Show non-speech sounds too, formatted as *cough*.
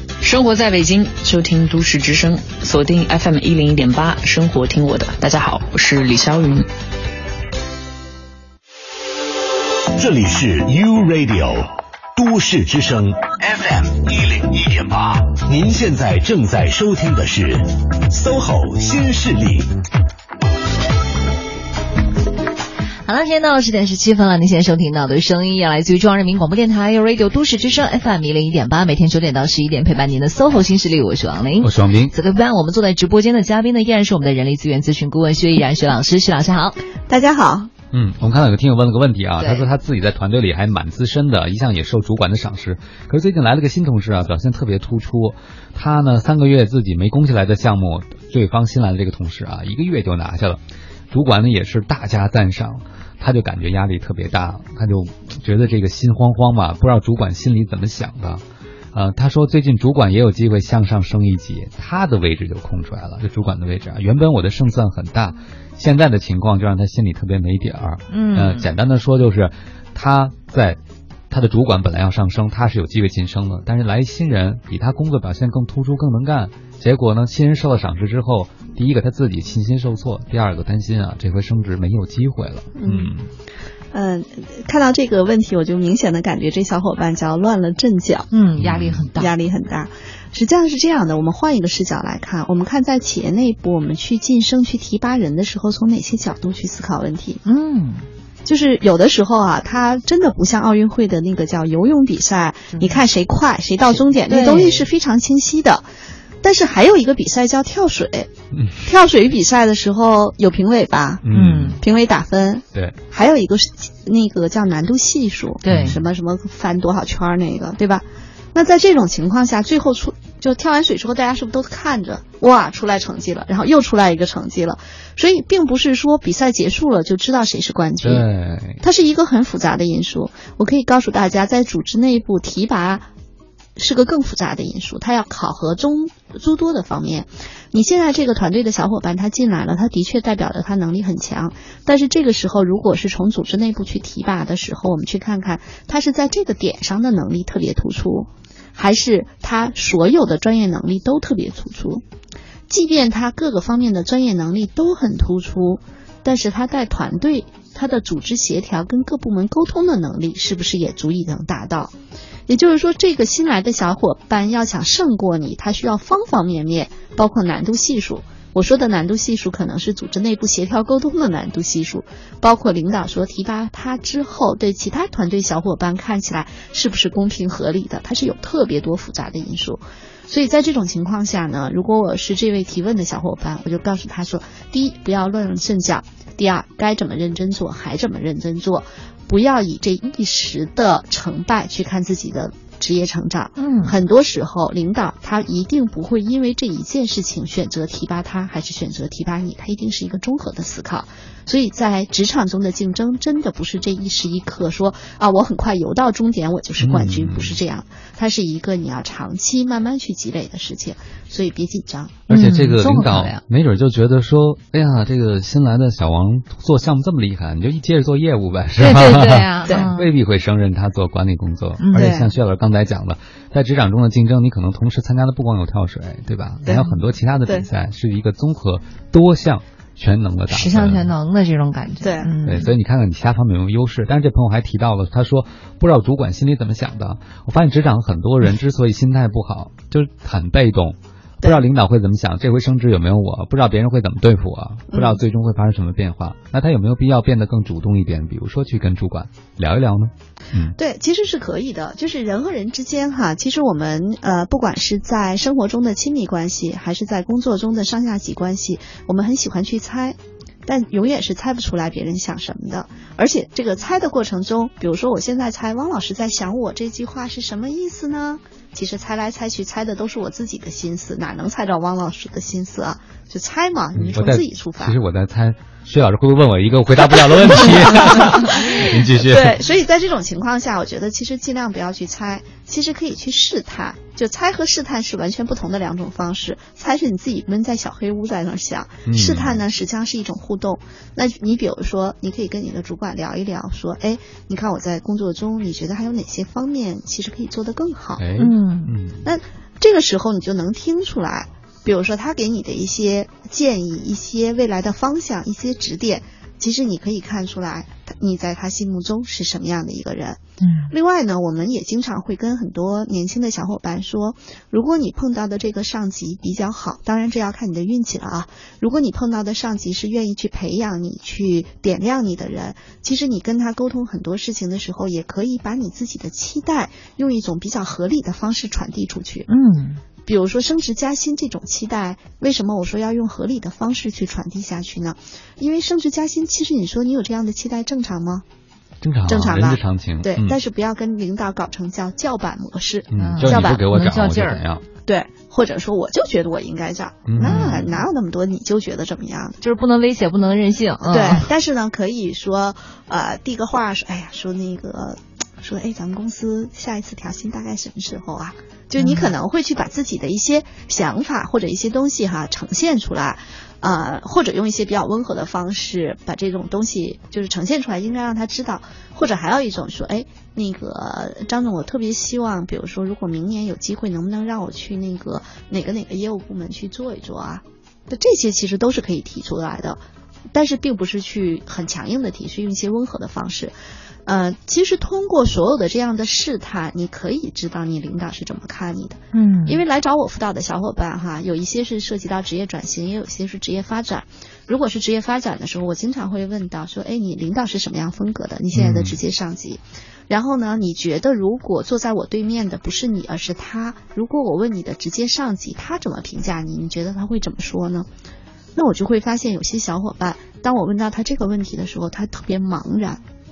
生活在北京，就听都市之声，锁定 FM 一零一点八，生活听我的。大家好，我是李霄云。这里是 U Radio 都市之声 FM 一零一点八，您现在正在收听的是 SOHO 新势力。好了，时间到了十点十七分了。您现在收听到的声音也来自于中央人民广播电台 Radio 都市之声 FM 一零一点八，每天九点到十一点陪伴您的 SOHO 新势力，我是王琳，我是王斌。此刻陪伴我们坐在直播间的嘉宾呢，依然是我们的人力资源咨询顾问薛毅然薛老师，薛老师好，大家好。嗯，我们看到有个听友问了个问题啊，他说他自己在团队里还蛮资深的，一向也受主管的赏识，可是最近来了个新同事啊，表现特别突出。他呢三个月自己没攻下来的项目，对方新来的这个同事啊，一个月就拿下了，主管呢也是大加赞赏，他就感觉压力特别大，他就觉得这个心慌慌嘛，不知道主管心里怎么想的。呃，他说最近主管也有机会向上升一级，他的位置就空出来了，这主管的位置啊，原本我的胜算很大，现在的情况就让他心里特别没底儿。嗯呃，简单的说就是他在他的主管本来要上升，他是有机会晋升的，但是来一新人比他工作表现更突出、更能干，结果呢，新人受到赏识之后，第一个他自己信心受挫，第二个担心啊，这回升职没有机会了。嗯嗯，看到这个问题，我就明显的感觉这小伙伴叫乱了阵脚，嗯，压力很大，压力很大。实际上是这样的，我们换一个视角来看，我们看在企业内部，我们去晋升、去提拔人的时候，从哪些角度去思考问题？嗯，就是有的时候啊，它真的不像奥运会的那个叫游泳比赛，你看谁快，谁到终点，对那东西是非常清晰的。但是还有一个比赛叫跳水，嗯跳水比赛的时候有评委吧？嗯评委打分，对，还有一个是那个叫难度系数，对什么什么翻多少圈儿那个，对吧？那在这种情况下，最后出就跳完水之后，大家是不是都看着哇出来成绩了，然后又出来一个成绩了？所以并不是说比赛结束了就知道谁是冠军，对，它是一个很复杂的因素。我可以告诉大家，在组织内部提拔是个更复杂的因素，它要考核中诸多的方面。你现在这个团队的小伙伴他进来了，他的确代表着他能力很强，但是这个时候如果是从组织内部去提拔的时候，我们去看看他是在这个点上的能力特别突出，还是他所有的专业能力都特别突出。即便他各个方面的专业能力都很突出，但是他带团队，他的组织协调跟各部门沟通的能力是不是也足以能达到？也就是说，这个新来的小伙伴要想胜过你，他需要方方面面，包括难度系数。我说的难度系数可能是组织内部协调沟通的难度系数，包括领导说提拔他之后对其他团队小伙伴看起来是不是公平合理的，它是有特别多复杂的因素。所以在这种情况下呢，如果我是这位提问的小伙伴，我就告诉他说：第一，不要乱了阵脚；第二，该怎么认真做还怎么认真做，不要以这一时的成败去看自己的职业成长。嗯很多时候，领导他一定不会因为这一件事情选择提拔他，还是选择提拔你，他一定是一个综合的思考。所以在职场中的竞争，真的不是这一时一刻说啊，我很快游到终点，我就是冠军，嗯不是这样。它是一个你要长期慢慢去积累的事情，所以别紧张。而且这个领导没准就觉得说，哎呀，这个新来的小王做项目这么厉害，你就一接着做业务呗，是对吧？对对啊，*laughs* 对嗯未必会胜任他做管理工作。嗯而且像薛老师刚才讲的，在职场中的竞争，你可能同时参加的不光有跳水，对吧？对还有很多其他的比赛，是一个综合多项全能的打分。十项全能的这种感觉，对嗯，对，所以你看看你其他方面有没有优势。但是这朋友还提到了，他说不知道主管心里怎么想的。我发现职场很多人之所以心态不好，就是很被动，不知道领导会怎么想，这回升职有没有我，不知道别人会怎么对付我，不知道最终会发生什么变化。那他有没有必要变得更主动一点？比如说去跟主管聊一聊呢？嗯，对，其实是可以的。就是人和人之间哈，其实我们呃，不管是在生活中的亲密关系，还是在工作中的上下级关系，我们很喜欢去猜。但永远是猜不出来别人想什么的，而且这个猜的过程中，比如说我现在猜汪老师在想我这句话是什么意思呢？其实猜来猜去，猜的都是我自己的心思，哪能猜着汪老师的心思啊？就猜嘛，你就从自己出发其。实我在猜，薛老师会不会问我一个回答不了的问题？*laughs* *laughs* 您继续。对，所以在这种情况下，我觉得其实尽量不要去猜，其实可以去试探。就猜和试探是完全不同的两种方式。猜是你自己闷在小黑屋在那儿想，嗯试探呢实际上是一种互动。那你比如说，你可以跟你的主管聊一聊，说，哎，你看我在工作中，你觉得还有哪些方面其实可以做得更好？哎嗯嗯，那这个时候你就能听出来，比如说他给你的一些建议、一些未来的方向、一些指点，其实你可以看出来，你在他心目中是什么样的一个人。嗯另外呢，我们也经常会跟很多年轻的小伙伴说，如果你碰到的这个上级比较好，当然这要看你的运气了啊。如果你碰到的上级是愿意去培养你、去点亮你的人，其实你跟他沟通很多事情的时候，也可以把你自己的期待用一种比较合理的方式传递出去。嗯比如说升职加薪这种期待，为什么我说要用合理的方式去传递下去呢？因为升职加薪，其实你说你有这样的期待正常吗？正常啊正常吧人之常情。对，嗯但是不要跟领导搞成叫叫板模式，嗯，叫板给我涨，我就能较劲儿怎样。对，或者说我就觉得我应该这样，嗯那哪有那么多你就觉得怎么样？就是不能威胁，不能任性。嗯对，但是呢，可以说呃递个话说，哎呀，说那个说，哎，咱们公司下一次调薪大概什么时候啊？就你可能会去把自己的一些想法或者一些东西哈呈现出来。呃，或者用一些比较温和的方式把这种东西就是呈现出来，应该让他知道。或者还有一种说，哎，那个张总，我特别希望，比如说，如果明年有机会，能不能让我去那个哪个哪个业务部门去做一做啊？那这些其实都是可以提出来的，但是并不是去很强硬的提，是用一些温和的方式。呃，其实通过所有的这样的试探，你可以知道你领导是怎么看你的。嗯因为来找我辅导的小伙伴哈，有一些是涉及到职业转型，也有些是职业发展。如果是职业发展的时候，我经常会问到说，哎，你领导是什么样风格的？你现在的直接上级。然后呢，你觉得如果坐在我对面的不是你，而是他，如果我问你的直接上级，他怎么评价你？你觉得他会怎么说呢？那我就会发现有些小伙伴，当我问到他这个问题的时候，他特别茫然。